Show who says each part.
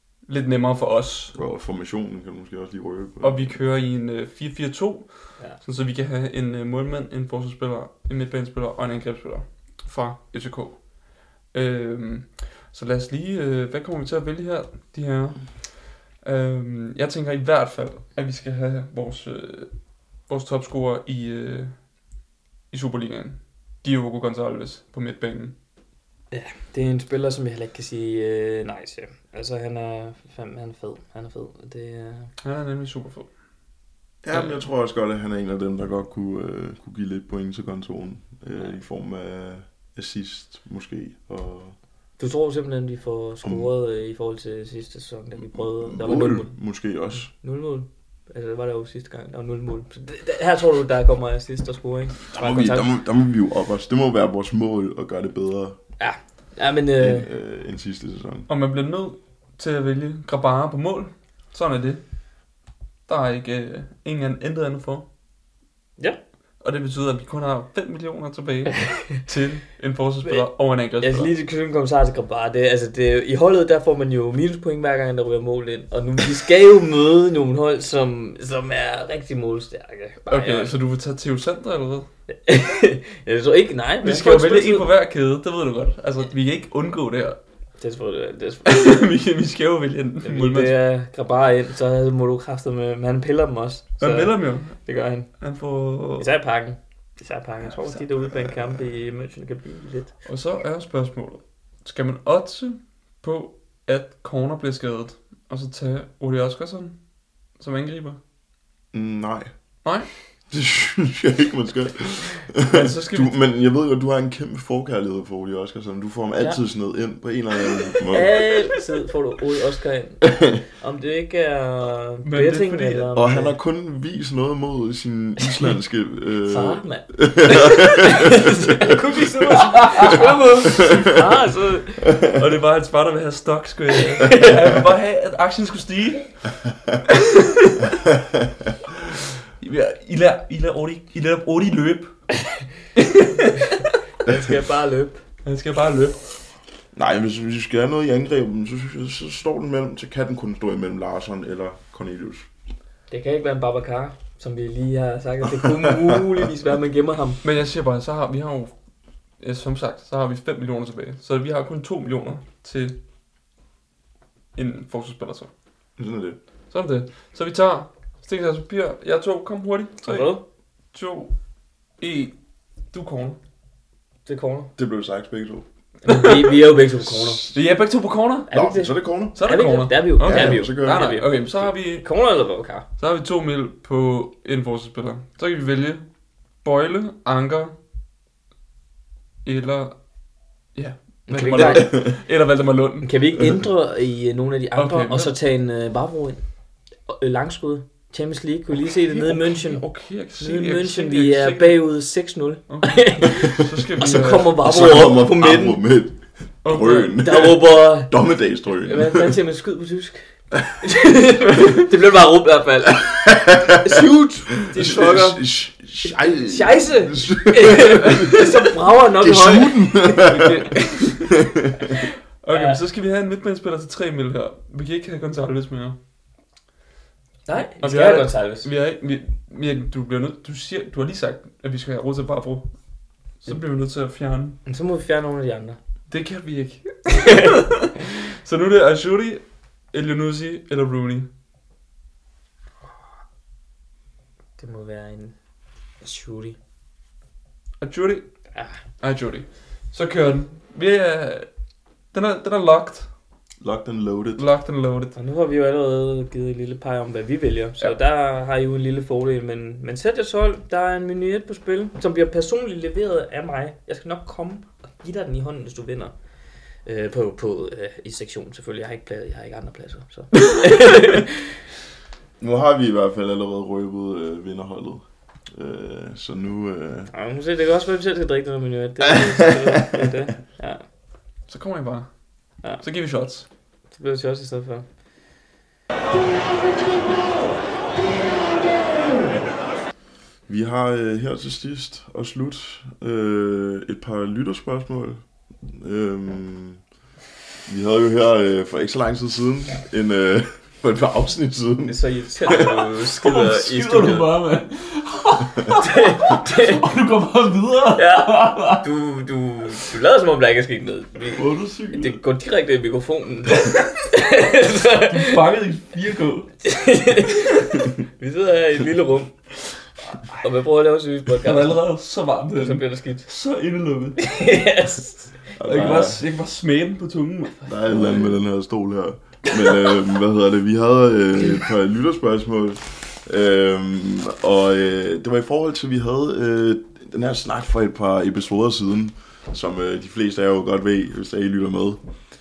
Speaker 1: lidt nemmere for os.
Speaker 2: Og formationen kan du måske også lige røbe på.
Speaker 1: Og vi kører i en øh, 4-4-2,
Speaker 3: Ja.
Speaker 1: ja. sådan, så vi kan have en øh, målmand, en forsvarsspiller, en midtbanespiller og en angrebsspiller fra FCK. Øhm, så lad os lige, øh, hvad kommer vi til at vælge her, de her? Øhm, jeg tænker i hvert fald, at vi skal have vores, øh, vores topscorer i, øh, i Superligaen. Diogo Gonçalves på midtbanen.
Speaker 3: Det er en spiller, som jeg heller ikke kan sige øh, nej til. Altså, han er, fandme, han er fed. Han er fed. Det er...
Speaker 1: Han er nemlig super fed.
Speaker 2: Ja, men jeg tror også godt, at han er en af dem, der godt kunne, øh, kunne give lidt point til kontoren. Øh, I form af assist, måske. Og
Speaker 3: Du tror simpelthen, vi får scoret
Speaker 2: Mm.
Speaker 3: øh, i forhold til sidste sæson, da vi prøvede... Der var 0 mål.
Speaker 2: mål, måske også.
Speaker 3: 0 mål. Altså, det var der jo sidste gang. Der var 0 mål. Så det, det, her tror du, der kommer assist og score, ikke?
Speaker 2: Der må, vi, der, må, der må vi jo op os. Det må være vores mål at gøre det bedre
Speaker 3: Ja, men...
Speaker 2: øh.
Speaker 3: Øh,
Speaker 2: end, øh, end sidste sæson.
Speaker 1: Og man bliver nødt til at vælge Grabara på mål. Sådan er det. Der er ikke øh, ingen, intet andet for.
Speaker 3: Ja.
Speaker 1: Og det betyder, at vi kun har 5 millioner tilbage til en forsvarsspiller og en
Speaker 3: Jeg skal
Speaker 1: angrebsspiller.
Speaker 3: lige til knytte en kommentar til Grabar. Det, er- altså, det, er jo- I holdet, der får man jo minuspoint hver gang, der ryger mål ind. Og nu, vi skal jo møde nogle hold, som, som er rigtig målstærke.
Speaker 1: Okay, så du vil tage Theo Sander eller hvad?
Speaker 3: jeg tror ikke, nej. men
Speaker 1: Vi
Speaker 3: jeg tror,
Speaker 1: skal jo
Speaker 3: at
Speaker 1: vælge
Speaker 3: spilletid-
Speaker 1: en på hver kæde, det ved du godt. Altså, vi kan ikke undgå det her.
Speaker 3: Det tror jeg, det er
Speaker 1: vi, vi skal jo vælge en
Speaker 3: det
Speaker 1: målmand.
Speaker 3: er Grabar ind, så må du kræfter med, men han piller dem også. Så
Speaker 1: Han melder dem jo.
Speaker 3: Det gør han.
Speaker 1: Han får...
Speaker 3: Især i pakken. Især i pakken. Jeg tror, at de derude på en kamp i München kan blive lidt.
Speaker 1: Og så er spørgsmålet. Skal man otte på, at corner bliver skadet, og så tage Ole Oskarsson som angriber?
Speaker 2: Mm, Nej.
Speaker 1: Nej.
Speaker 2: Det synes jeg ikke, man skal.
Speaker 1: Men så skal
Speaker 2: du,
Speaker 1: vi-
Speaker 2: men jeg ved jo, at du har en kæmpe forkærlighed for Ole Oskarsson. Du får ham altid sned ind på en eller anden måde.
Speaker 3: Altid får du Ole Oscar ind. Om det ikke er
Speaker 1: Men det er
Speaker 3: betting
Speaker 1: fordi,
Speaker 3: eller...
Speaker 2: Og han har kun vist noget mod sin islandske... Øh,
Speaker 3: Far, mand. Kunne vi så Far, Ah, så...
Speaker 1: Og det var hans far, der ville have stok, skulle jeg Han ville bare have, at aktien skulle stige. Ja, I lader, I lader, Odi, I lader Odi løbe.
Speaker 3: Jeg skal bare løbe.
Speaker 1: Han skal bare løbe.
Speaker 2: Nej, hvis hvis vi skal have noget i angrebet, så, synes jeg, så står den mellem, så kan den kun stå imellem Larsson eller Cornelius.
Speaker 3: Det kan ikke være en Babacar, som vi lige har sagt, at det kunne muligvis være, at man gemmer ham.
Speaker 1: Men jeg siger bare, så har vi har jo, ja, som sagt, så har vi 5 millioner tilbage. Så vi har kun 2 millioner til en forsvarsspiller så.
Speaker 2: Sådan er det.
Speaker 1: Sådan er det. Så vi tager stik og papir. Jeg to, kom hurtigt. 3,
Speaker 3: Hvad?
Speaker 1: 2, 1. Du corner.
Speaker 3: Det er corner.
Speaker 2: Det blev sagt begge to.
Speaker 3: Vi, vi er jo begge to corner.
Speaker 1: Det er begge to på corner.
Speaker 3: Er det
Speaker 2: Nå,
Speaker 3: ikke det?
Speaker 2: så er det corner.
Speaker 1: Så er
Speaker 3: Er
Speaker 1: der
Speaker 3: vi ikke
Speaker 1: corner.
Speaker 3: det? Der er vi jo.
Speaker 1: Okay.
Speaker 3: Der er vi
Speaker 2: Ja,
Speaker 3: jo.
Speaker 2: så kører
Speaker 1: Nej,
Speaker 2: vi.
Speaker 1: nej, okay, men så har vi
Speaker 3: Corner eller Babacar?
Speaker 1: Så har vi to mil på en forsvarsspiller. Så kan vi vælge Bøjle, Anker, eller... Ja,
Speaker 3: Kan vi,
Speaker 1: Valdemar
Speaker 3: ikke,
Speaker 1: Lund. Eller Valdemar Lund.
Speaker 3: kan vi ikke ændre i øh, nogle af de andre,
Speaker 1: Okay,
Speaker 3: og så tage en uh, Varbro ind? Og, øh, langskud. Champions League, kunne I lige se det nede i München?
Speaker 1: Okay, jeg kan se,
Speaker 3: Nede i
Speaker 1: jeg kan
Speaker 3: München,
Speaker 1: se,
Speaker 3: vi
Speaker 1: jeg kan
Speaker 3: er
Speaker 1: se.
Speaker 3: bagud 6-0.
Speaker 1: Okay, så skal vi...
Speaker 3: Og så
Speaker 1: øh,
Speaker 3: kommer
Speaker 2: Og så kommer
Speaker 3: Varbro på midten.
Speaker 2: Amro med
Speaker 1: okay.
Speaker 2: drøen.
Speaker 3: Der råber... øh,
Speaker 2: Dommedagsdrøen.
Speaker 3: Hvad fanden siger man skyd på tysk? det blev bare råb i hvert fald. Shoot! De fucker. Scheisse! så brager den op i højre.
Speaker 2: Dessuten.
Speaker 1: Okay,
Speaker 3: Ja.
Speaker 1: men så skal vi have en midtbanespiller til 3 mil her. Vi kan ikke have Gonzalez mere.
Speaker 3: Nej,
Speaker 1: Og
Speaker 3: vi
Speaker 1: vi
Speaker 3: skal
Speaker 1: har-
Speaker 3: have Gonzalez.
Speaker 1: Vi er ikke... Vi, vi, du, bliver nødt, du, siger, du har lige sagt, at vi skal have Rosa Barbro. Så bliver vi nødt til at fjerne
Speaker 3: Men Så må vi fjerne nogle af de andre.
Speaker 1: Det kan vi ikke. så nu er det Ashuri, Elionuzzi eller Rooney.
Speaker 3: Det må være en shooty.
Speaker 1: Ashuri?
Speaker 3: Ja.
Speaker 1: Ashuri. Så kører den. Vi er... Den er, den er locked.
Speaker 2: Locked and loaded.
Speaker 1: Locked and loaded.
Speaker 3: Og nu har vi jo allerede givet en lille pege om, hvad vi vælger. Så
Speaker 1: Ja.
Speaker 3: ja. der har I jo en lille fordel. Men, men sæt jeres hold. Der er en menuet på spil, som bliver personligt leveret af mig. Jeg skal nok komme og give dig den i hånden, hvis du vinder. Øh, på, på, øh, I sektionen selvfølgelig. Jeg har ikke, plads, jeg har ikke andre pladser. Så.
Speaker 2: Nu har vi i hvert fald allerede røbet øh, vinderholdet. Øh, så nu... Øh,
Speaker 3: Nå, men se, det kan også være, at vi selv skal drikke noget menuet. Det, er- det, er- det, er det. Ja,
Speaker 1: Så kommer I bare.
Speaker 3: Ja.
Speaker 1: Så giver vi shots.
Speaker 3: det blev det også i stedet for.
Speaker 2: vi har øh, her til sidst og slut øh, et par lytterspørgsmål. Øhm, vi havde jo her øh, for ikke så lang tid siden, en, øh, for et par afsnit siden,
Speaker 3: er så irriterende, du skider
Speaker 1: bare, mand?
Speaker 3: Det-
Speaker 1: Og du går bare videre.
Speaker 3: Ja, du, du, du lader som om, der ikke er sket noget. Vi,
Speaker 2: Hvor er du syg?
Speaker 3: det går direkte i mikrofonen.
Speaker 1: Fanget i 4K.
Speaker 3: vi sidder her i et lille rum, og man prøver at lave en seriøs
Speaker 1: Jeg
Speaker 3: podcast,
Speaker 1: er allerede så varmt
Speaker 3: og så
Speaker 1: den.
Speaker 3: bliver der skidt.
Speaker 1: Så indelukket.
Speaker 3: Yes.
Speaker 1: Jeg kan bare, jeg kan bare smage den på tungen. mand.
Speaker 2: Der er et eller andet med den her stol her. Men øh, hvad hedder det? Vi havde øh, et par lytterspørgsmål. Øhm, og øh, det var i forhold til, at vi havde øh, den her snak for et par episoder siden, som øh, de fleste af jer jo godt ved, hvis der I lytter med.